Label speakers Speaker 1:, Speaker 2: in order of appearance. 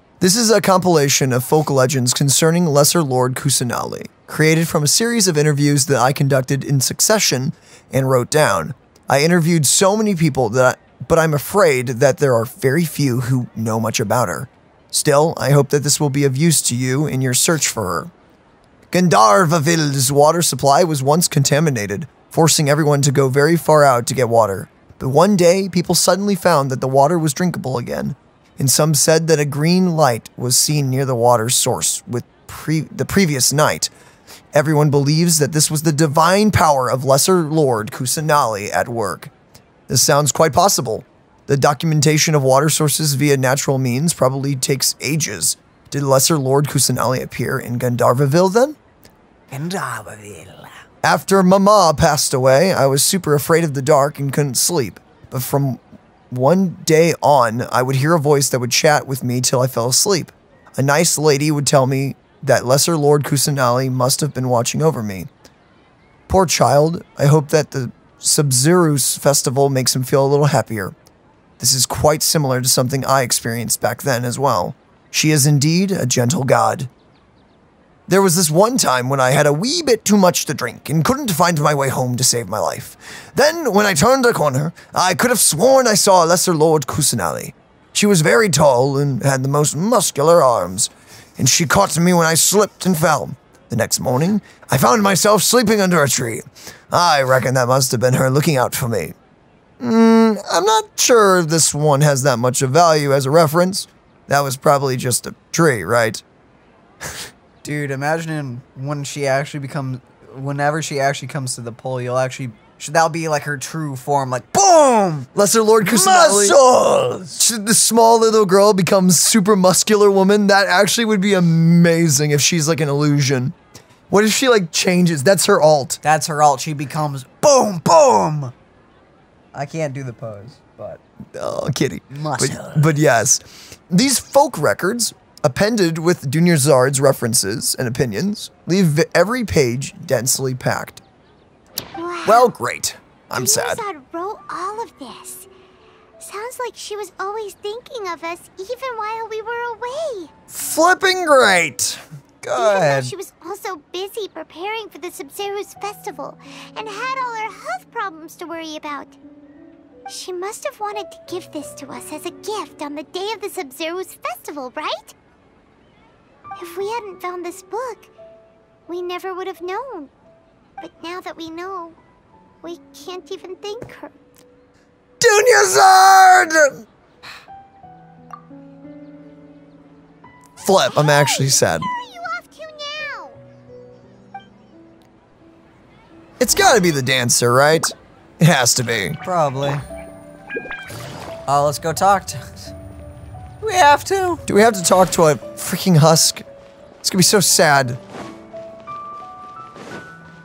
Speaker 1: This is a compilation of folk legends concerning Lesser Lord Kusanali, created from a series of interviews that I conducted in succession and wrote down. I interviewed so many people that but I'm afraid that there are very few who know much about her. Still, I hope that this will be of use to you in your search for her. Gandharva Ville's water supply was once contaminated, forcing everyone to go very far out to get water. But one day, people suddenly found that the water was drinkable again, and some said that a green light was seen near the water's source with pre- the previous night. Everyone believes that this was the divine power of Lesser Lord Kusanali at work. This sounds quite possible. The documentation of water sources via natural means probably takes ages. Did Lesser Lord Kusanali appear in Gandharva Ville then? After Mama passed away, I was super afraid of the dark and couldn't sleep. But from one day on, I would hear a voice that would chat with me till I fell asleep. A nice lady would tell me that Lesser Lord Kusanali must have been watching over me. Poor child, I hope that the Sabzeruz festival makes him feel a little happier. This is quite similar to something I experienced back then as well. She is indeed a gentle god. There was this one time when I had a wee bit too much to drink and couldn't find my way home to save my life. Then, when I turned a corner, I could have sworn I saw Lesser Lord Kusanali. She was very tall and had the most muscular arms, and she caught me when I slipped and fell. The next morning, I found myself sleeping under a tree. I reckon that must have been her looking out for me. Mm, I'm not sure this one has that much of value as a reference. That was probably just a tree, right?
Speaker 2: Dude, imagine when she actually becomes, whenever she actually comes to the pole, you'll actually, should that be like her true form? Like, boom!
Speaker 1: Lesser Lord Kusanali.
Speaker 2: Muscles!
Speaker 1: Should the small little girl becomes super muscular woman? That actually would be amazing if she's like an illusion. What if she like changes? That's her alt.
Speaker 2: That's her alt. She becomes boom, boom! I can't do the pose, but.
Speaker 1: Oh, kitty.
Speaker 2: Muscle.
Speaker 1: But, but yes, these folk records, appended with Dunyarzad's references and opinions, leave every page densely packed. Well, great. I'm sad.
Speaker 3: Dunyarzad wrote all of this. Sounds like she was always thinking of us, even while we were away.
Speaker 1: Flipping great. Good.
Speaker 3: she was also busy preparing for the Sabzeruz festival and had all her health problems to worry about. She must have wanted to give this to us as a gift on the day of the Sabzeruz festival, right? If we hadn't found this book, we never would have known. But now that we know, we can't even thank her.
Speaker 1: Dunyarzad! Flip, I'm actually sad.
Speaker 3: Where are you off to now?
Speaker 1: It's gotta be the dancer, right? It has to be.
Speaker 2: Probably. Oh, let's go talk to. We have to.
Speaker 1: Do we have to talk to a freaking husk? It's gonna be so sad.